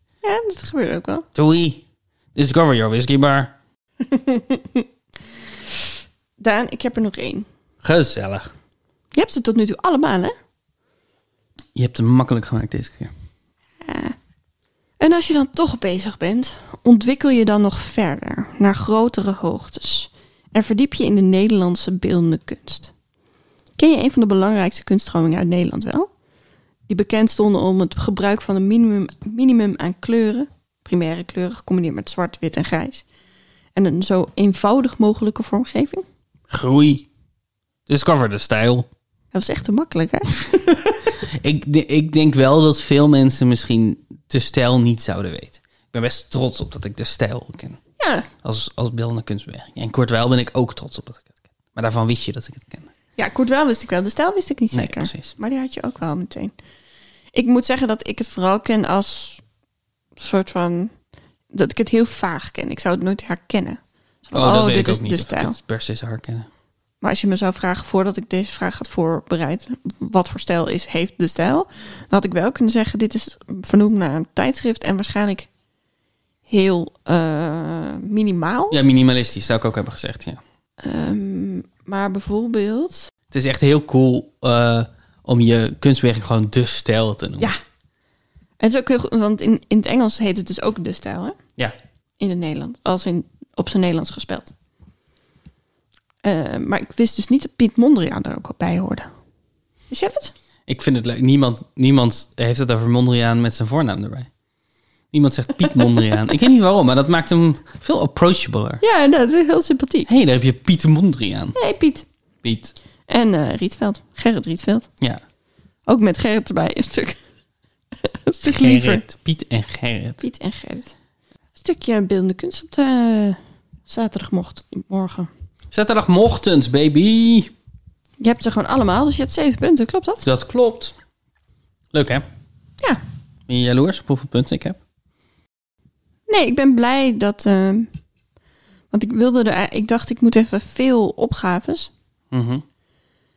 Ja, dat gebeurt ook wel. Doei. Discover your whiskey bar. Daan, ik heb er nog één. Gezellig. Je hebt ze tot nu toe allemaal, hè? Je hebt hem makkelijk gemaakt deze keer. En als je dan toch bezig bent, ontwikkel je dan nog verder naar grotere hoogtes en verdiep je in de Nederlandse beeldende kunst. Ken je een van de belangrijkste kunststromingen uit Nederland wel? Die bekend stonden om het gebruik van een minimum, minimum aan kleuren, primaire kleuren gecombineerd met zwart, wit en grijs, en een zo eenvoudig mogelijke vormgeving? Groei. Discover the style. Dat was echt te makkelijk, hè? Ik, de- ik denk wel dat veel mensen misschien de stijl niet zouden weten. Ik ben best trots op dat ik de stijl ken. Ja, Als, als beeldende kunstwerk. En kortwijl ben ik ook trots op dat ik het ken. Maar daarvan wist je dat ik het kende. Ja, Courtois wist ik wel. De stijl wist ik niet Nee, zeker. precies. Maar die had je ook wel meteen. Ik moet zeggen dat ik het vooral ken als soort van... Dat ik het heel vaag ken. Ik zou het nooit herkennen. Zo, Oh, dat weet dit ik ook is niet. de of ik stijl. het per se zou herkennen. Maar als je me zou vragen voordat ik deze vraag had voorbereid, wat voor stijl is, heeft de stijl? Dan had ik wel kunnen zeggen, dit is vernoemd naar een tijdschrift en waarschijnlijk heel eh, minimaal. Ja, minimalistisch zou ik ook hebben gezegd, ja. Ehm, maar bijvoorbeeld, Het is echt heel cool eh, om je kunstbeweging gewoon de stijl te noemen. ja. Het is ook heel goed, want in, in het Engels heet het dus ook de stijl, hè? Ja. In het Nederlands, als in, op zijn Nederlands gespeld. Eh, maar ik wist dus niet dat Piet Mondriaan er ook al bij hoorde. Wist jij dat? Ik vind het leuk. Niemand, niemand heeft het over Mondriaan met zijn voornaam erbij. Niemand zegt Piet Mondriaan. ik weet niet waarom, maar dat maakt hem veel approachabler. Ja, nou, dat is heel sympathiek. Hé, hey, daar heb je Piet Mondriaan. Hey Piet. Piet. En eh, Rietveld. Gerrit Rietveld. Ja. Ook met Gerrit erbij een stuk. een stuk liever. Gerrit. Piet en Gerrit. Piet en Gerrit. Een stukje beeldende kunst op de zaterdagmorgen. Zaterdagmochtend, baby. Je hebt ze gewoon allemaal, dus je hebt zeven punten. Klopt dat? Dat klopt. Leuk, hè? Ja. Ben je jaloers op hoeveel punten ik heb? Nee, ik ben blij dat... eh, want ik wilde er... Ik dacht, ik moet even veel opgaves. Mhm.